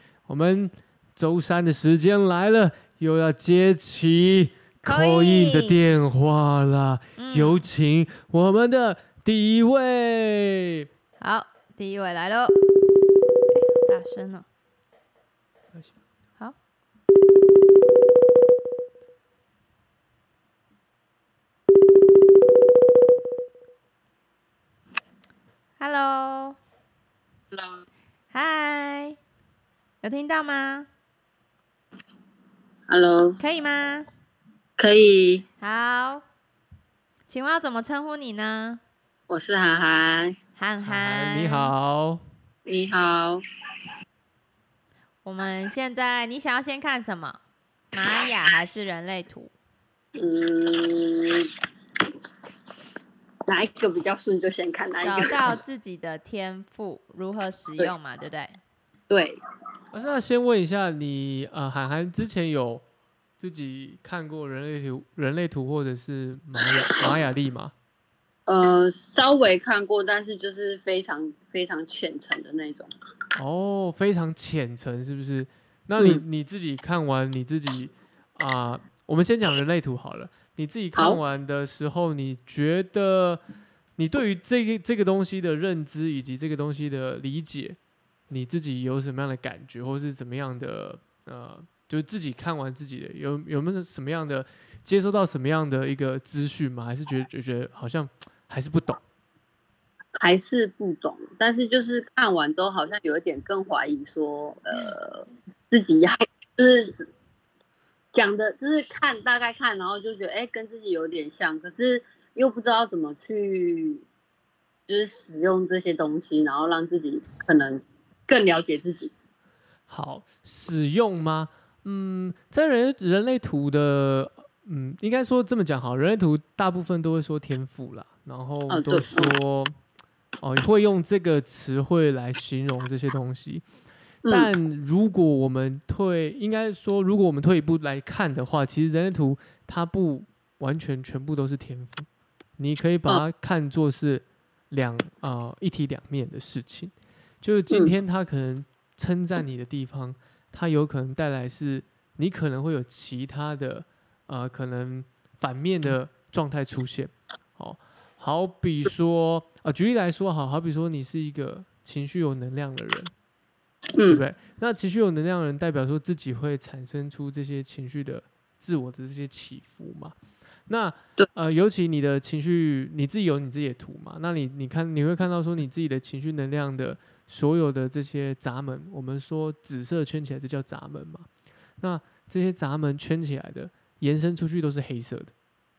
我们周三的时间来了，又要接起 Call Call in in 的电话啦。有请我们的第一位，好，第一位来喽，哎大声哦，好，Hello， Hello，嗨，有听到吗？ Hello，可以吗？可以，好，请问要怎么称呼你呢？我是涵涵，涵嗨涵，你。好。你好，我们现在你想要先看什么？玛雅还是人类图？嗯，哪一个比较顺就先看哪一找个，到自己的天赋，如何使用嘛，对不对？对，我那先问一下你，呃，涵涵之前有自己看过人类图、人类图或者是玛雅玛雅历吗？呃，稍微看过，但是就是非常非常浅层的那种，哦，非常浅层，是不是？那你、嗯你自己看完你自己啊、我们先讲人类图好了。你自己好看完的时候，你觉得你对于这个这个东西的认知以及这个东西的理解，你自己有什么样的感觉，或是怎么样的呃，就是自己看完自己的有有没有什么样的接收到什么样的一个资讯吗？还是觉得觉觉得好像还是不懂？还是不懂，但是就是看完都好像有一点更怀疑说，呃，自己还就是讲的，就是看大概看，然后就觉得哎、跟自己有点像，可是又不知道怎么去就是使用这些东西，然后让自己可能更了解自己。好使用吗？嗯，在人人类图的，嗯，应该说这么讲好，人类图大部分都会说天赋啦，然后哦都对说哦会用这个词汇来形容这些东西。嗯但如果我们退，应该说如果我们退一步来看的话，其实人类图它不完全全部都是天赋，你可以把嗯它看作是两啊、一体两面的事情。就是今嗯天他可能称赞你的地方，它有可能带来是你可能会有其他的呃可能反面的状态出现。哦，好比说啊、举例来说，好好比说你是一个情绪有能量的人，对不嗯对？那情绪有能量的人，代表说自己会产生出这些情绪的自我的这些起伏嘛。那对呃，尤其你的情绪，你自己有你自己的图嘛？那你你看，你会看到说你自己的情绪能量的所有的这些闸门，我们说紫色圈起来，这叫闸门嘛？那这些闸门圈起来的，延伸出去都是黑色的，